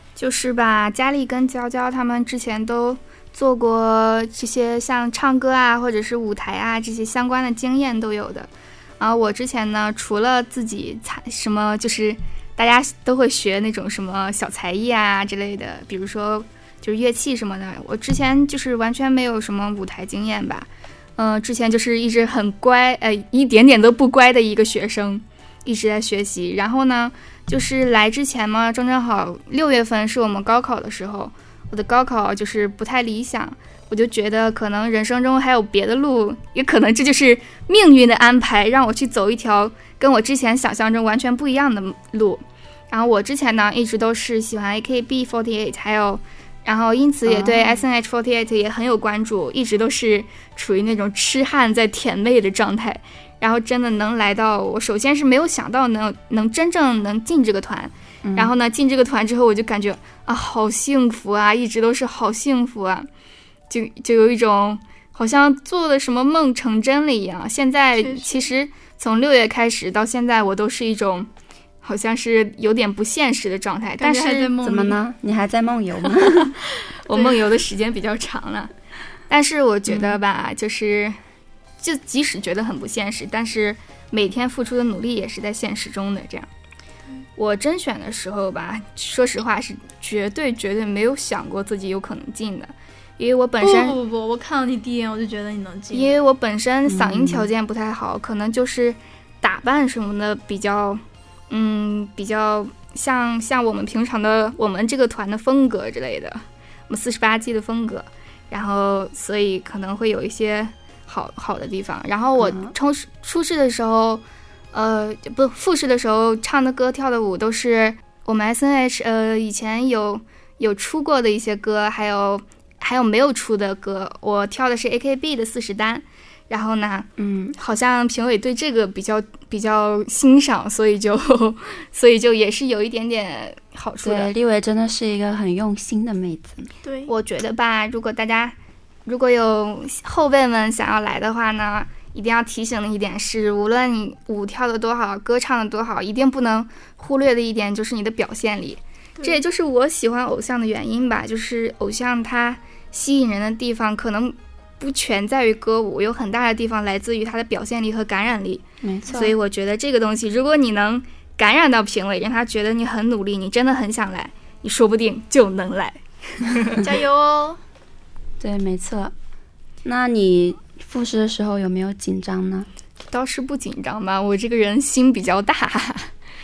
就是吧，佳丽跟娇娇他们之前都做过这些像唱歌啊，或者是舞台啊这些相关的经验都有的。然后我之前呢，除了自己才什么，就是大家都会学那种什么小才艺啊之类的，比如说就是乐器什么的。我之前就是完全没有什么舞台经验吧，嗯、之前就是一直很乖，呃，一点点都不乖的一个学生，一直在学习。然后呢，就是来之前嘛，正正好六月份是我们高考的时候，我的高考就是不太理想，我就觉得可能人生中还有别的路，也可能这就是命运的安排，让我去走一条跟我之前想象中完全不一样的路。然后我之前呢，一直都是喜欢 AKB48，还有，然后因此也哦对 SNH48 也很有关注，一直都是处于那种痴汉在舔妹的状态。然后真的能来到，我首先是没有想到能能真正能进这个团，嗯然后呢进这个团之后，我就感觉啊好幸福啊，一直都是好幸福啊，就就有一种好像做了什么梦成真了一样。现在确实其实从六月开始到现在，我都是一种好像是有点不现实的状态，但感觉还在是梦怎么里？呢？你还在梦游吗？ 我梦游的时间比较长了。嗯但是我觉得吧，就是就即使觉得很不现实，但是每天付出的努力也是在现实中的。这样，我甄选的时候吧，说实话是绝对绝对没有想过自己有可能进的，因为我本不身不不不，我看到你第一眼我就觉得你能因进，为我本身嗓音条件不太好，可能就是打扮什么的比较，嗯，比较像像我们平常的我们这个团的风格之类的，我们四十八季的风格，然后所以可能会有一些好好的地方。然后我嗯冲初试的时候，呃，不复试的时候唱的歌、跳的舞都是我们 S N H 呃以前有有出过的一些歌，还有还有没有出的歌。我跳的是 A K B 的四十单，然后呢，嗯，好像评委对这个比较比较欣赏，所以就 所以就也是有一点点好处的对，。立伟真的是一个很用心的妹子。对，我觉得吧，如果大家如果有后辈们想要来的话呢，一定要提醒的一点是，无论你舞跳的多好，歌唱的多好，一定不能忽略的一点就是你的表现力。对这也就是我喜欢偶像的原因吧，就是偶像它吸引人的地方可能不全在于歌舞，有很大的地方来自于他的表现力和感染力。没错所以我觉得这个东西，如果你能感染到评委，让他觉得你很努力，你真的很想来，你说不定就能来。嗯加油哦！对，没错。那你复试的时候有没有紧张呢？倒是不紧张吧，我这个人心比较大，